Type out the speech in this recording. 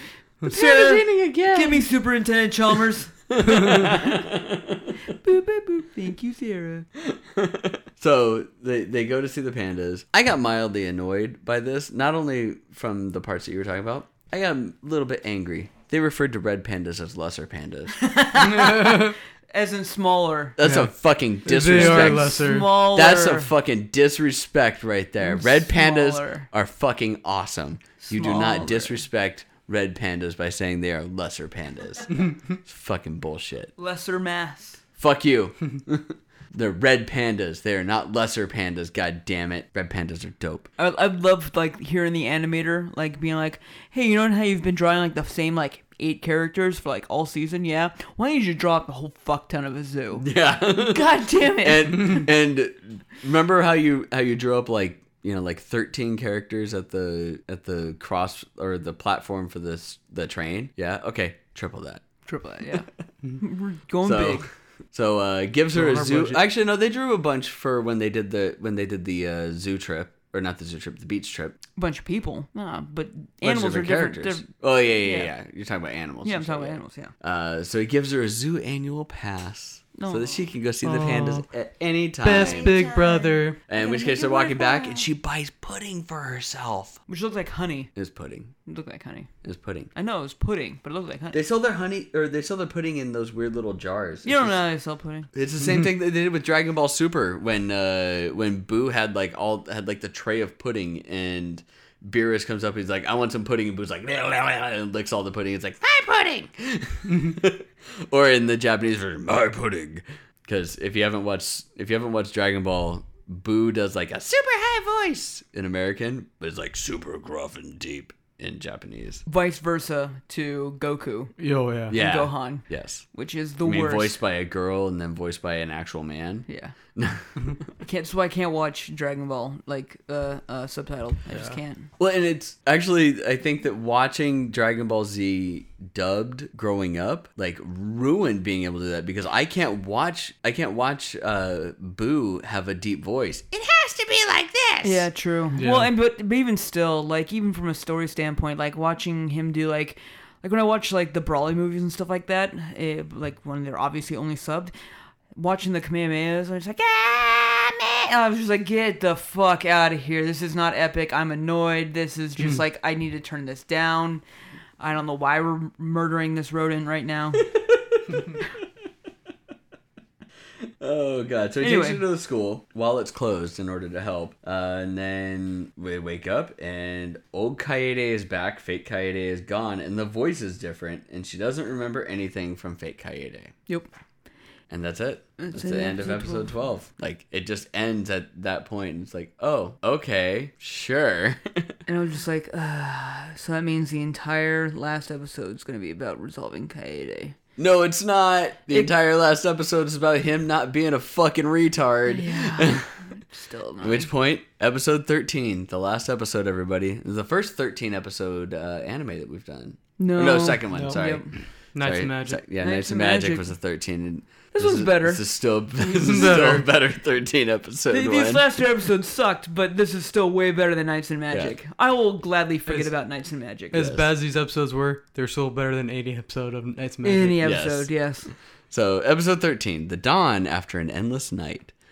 The Sarah, again. Give me Superintendent Chalmers. boop, boop, boop. Thank you, Sarah. So they, they go to see the pandas. I got mildly annoyed by this, not only from the parts that you were talking about, I got a little bit angry. They referred to red pandas as lesser pandas. As in smaller. That's Yeah. a fucking They are disrespect. less- Lesser. Smaller. That's a fucking disrespect right there. Red pandas smaller. are fucking awesome. You do not Smaller. disrespect red pandas by saying they are lesser pandas. it's fucking bullshit. lesser mass. Fuck you. They're red pandas. They are not lesser pandas. God damn it. Red pandas are dope. I, I love like hearing the animator like being like, "Hey, you know how you've been drawing like the same like eight characters for like all season? Yeah, why don't you just draw up a whole fuck ton of a zoo? Yeah. God damn it! and and remember how you how you drew up like you know like 13 characters at the at the cross or the platform for this the train yeah okay triple that Triple A, yeah, We're going so big. so uh gives her Go a on our zoo budget. actually no they drew a bunch for when they did the when they did the uh, zoo trip or not the zoo trip the beach trip A bunch of people, nah, but Bunch animals are of different. they're- oh yeah yeah, yeah yeah. you're talking about animals Yeah, or I'm talking about something. animals. Yeah, uh so he gives her a zoo annual pass so Aw. that she can go see the pandas at any time Best Big Brother. And in which case they're walking back, and she buys pudding for herself. which looks like honey. It was pudding. It looked like honey. It was pudding. I know it was pudding, but it looked like honey. They sell their honey, or they sell their pudding in those weird little jars. you don't know how they sell pudding. It's the Mm-hmm. same thing that they did with Dragon Ball Super when uh when Boo had like all had like the tray of pudding and Beerus comes up, he's like, I want some pudding, and Boo's like "Blah, blah, blah," and licks all the pudding, it's like my pudding Mm-hmm. Or in the Japanese version, my pudding. Because if you haven't watched if you haven't watched Dragon Ball, Boo does like a super high voice in American, but it's like super gruff and deep in Japanese. Vice versa to Goku, Yo, yeah. Yeah. Gohan. Yes. which is the I mean, worst. voiced by a girl and then voiced by an actual man. Yeah. I can't. So I can't watch Dragon Ball like uh, uh subtitled. I just can't. Well, and it's actually, I think that watching Dragon Ball Z dubbed growing up, like, ruined being able to do that because I can't watch, I can't watch uh, Boo have a deep voice. It has to be like this. Yeah, true. Well, and but, but even still, like even from a story standpoint, like watching him do like. Like when I watch like the Brawley movies and stuff like that, eh, like when they're obviously only subbed, watching the Kamehamehas, I'm just like, ah, man. I was just like, get the fuck out of here. This is not epic. I'm annoyed. This is just like, I need to turn this down. I don't know why we're murdering this rodent right now. Oh, God. So he takes Anyway. her to the school while it's closed in order to help. Uh, and then they wake up, and old Kaede is back, fake Kaede is gone, and the voice is different, and she doesn't remember anything from fake Kaede. yep. And that's it. That's, it, the end of episode 12. Like, it just ends at that point. And it's like, oh, okay, sure. And I was just like, Ugh. so that means the entire last episode's going to be about resolving Kaede. No, it's not. The entire last episode is about him not being a fucking retard. Yeah. Still not. At which point, episode 13, the last episode, everybody, This is the first 13 episode uh, anime that we've done. No. Or no, second one, No. sorry. Yep. Sorry, Knights of Magic. se- yeah, Knights Knights, of of Magic, Magic. was the 13. and This one's is, better. This is still, this is is still better. a better 13 episode Th- one. These last two episodes sucked, but this is still way better than Knights and Magic. I will gladly forget As- about Knights and Magic. As bad as these episodes were, they're still better than any episode of Knights of Magic. Any Yes. episode, yes. So, episode 13, The Dawn After an Endless Night.